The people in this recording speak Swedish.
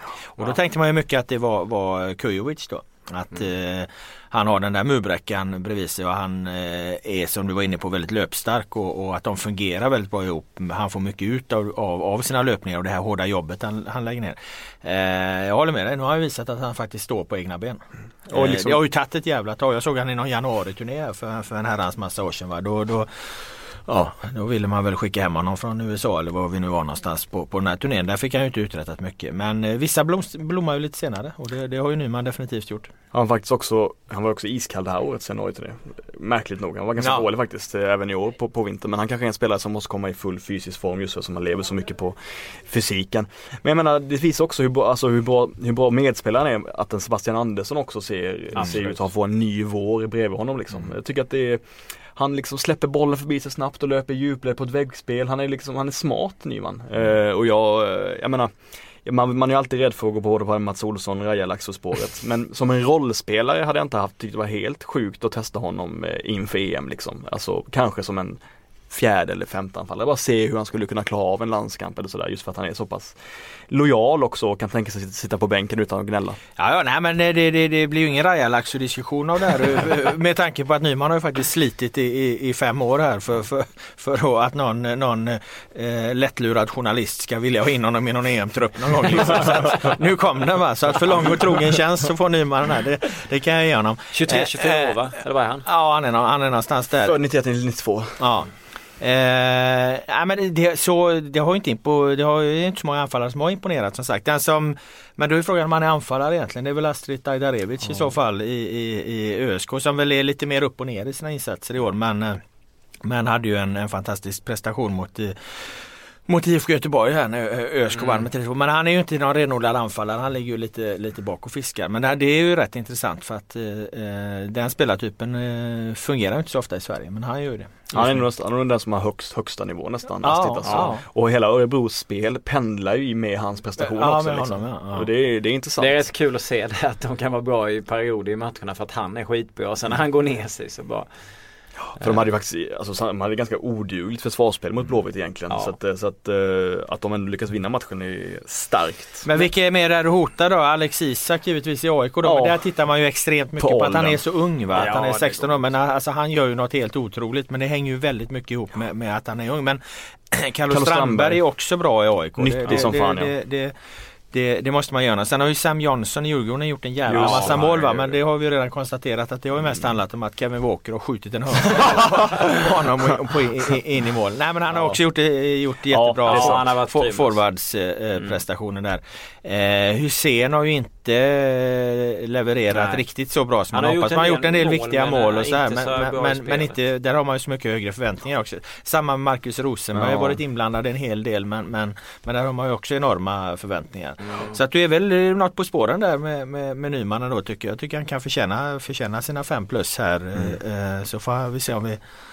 Och då tänkte man ju mycket att det var, var Kujovic då. Att mm. eh, han har den där murbräckan bredvid sig och han eh, är som du var inne på väldigt löpstark och, och, att de fungerar väldigt bra ihop. Han får mycket ut av, av, av sina löpningar och det här hårda jobbet han, han lägger ner. Eh, jag håller med dig, nu har han visat att han faktiskt står på egna ben. Och liksom... Det har ju tagit ett jävla tag. Jag såg han i någon januari-turné för, för en herrans massa år sedan. Va? Då, då, Ja, då ville man väl skicka hem honom från USA eller var vi nu var någonstans på, på den här turnén. Där fick han ju inte uträttat mycket. Men eh, vissa blom, blommar ju lite senare och det, det har ju Nyman definitivt gjort. Han, faktiskt också, han var också iskall det här året sen året turné. Märkligt nog. Han var ganska ja. dålig faktiskt eh, även i år på, på vintern. Men han kanske är en spelare som måste komma i full fysisk form just som han lever så mycket på fysiken. Men jag menar det visar också hur bra, alltså hur bra, hur bra medspelaren är. Att en Sebastian Andersson också ser, ser ut att få en ny vår bredvid honom liksom. Mm. Jag tycker att det är han liksom släpper bollen förbi sig snabbt och löper djupled på ett väggspel. Han är liksom, han är smart Nyman. Eh, och jag, eh, jag menar man, man är alltid rädd för att gå på på Mats Olsson, Raja spåret Men som en rollspelare hade jag inte haft tyckt det var helt sjukt att testa honom eh, inför EM liksom. Alltså kanske som en fjärde eller femte anfallare. Bara se hur han skulle kunna klara av en landskamp eller sådär just för att han är så pass lojal också och kan tänka sig sitta på bänken utan att gnälla. Ja, ja nej men det, det, det blir ju ingen Raja diskussion av det här med tanke på att Nyman har ju faktiskt slitit i, i, i fem år här för, för, för att någon, någon eh, lättlurad journalist ska vilja ha in honom i någon EM-trupp någon gång. Liksom. nu kom den va, så att för lång och trogen tjänst så får Nyman den här. Det, det kan jag ge honom. 23-24 år va? Eller vad är han? Ja han är, han är någonstans där. Född 91-92. Ja. Eh, men det, så, det har inte impo, det har inte så många anfallare som har imponerat som sagt. Den som, men då är frågan om han är anfallare egentligen. Det är väl Astrid Dajdarevic mm. i så fall i, i, i ÖSK som väl är lite mer upp och ner i sina insatser i år. Men, eh, men hade ju en, en fantastisk prestation mot eh, mot IFK Göteborg här när ÖSK vann med 3 Men han är ju inte någon renodlad anfallare. Han ligger ju lite, lite bak och fiskar. Men det, är ju rätt intressant för att eh, den spelartypen eh, fungerar inte så ofta i Sverige. Men han gör ju det. Han är nog den som har högst, högsta nivå nästan. Ja, alltså. ja. Och hela Örebros spel pendlar ju med hans prestation ja, också. Liksom. Honom, ja, och det, är, det är intressant. Det är rätt kul att se det att de kan vara bra i perioder i matcherna för att han är skitbra. Och sen när han går ner sig så bara för de hade ju faktiskt, alltså de hade ganska odugligt försvarsspel mot Blåvitt egentligen. Ja. Så, att, så att, eh, att de ändå lyckas vinna matchen är starkt. Men vilka är mer där du hotar då? Alex Isak givetvis i AIK då. Ja. Där tittar man ju extremt mycket på, på att han är så ung va? Att ja, han är 16 år. Men alltså, han gör ju något helt otroligt. Men det hänger ju väldigt mycket ihop med, med att han är ung. Men Carlos Strandberg är också bra i AIK. Nyttig som fan ja. Det, det, det, det, måste man göra. Sen har ju Sam Johnson i Djurgården gjort en jävla ja, massa mål va? Men det har vi redan konstaterat att det har ju mest handlat om att Kevin Walker har skjutit en hörna honom på, in i mål. Nej men han har också gjort, gjort jättebra ja, forwardsprestationer eh, mm. där. Eh, Hussein har ju inte eh, levererat Nej. riktigt så bra som man hoppas. Man har gjort en del mål, viktiga mål och så här. Men, men, men, men, inte, där har man ju så mycket högre förväntningar också. Samma med Marcus Rosenberg ja. har varit inblandad en hel del men, men, men där har man ju också enorma förväntningar. Mm. Så att du är väl något på spåren där med, med, med Nyman då tycker jag. Jag tycker han kan förtjäna, förtjäna sina fem plus här. Mm. Eh, så får vi se om vi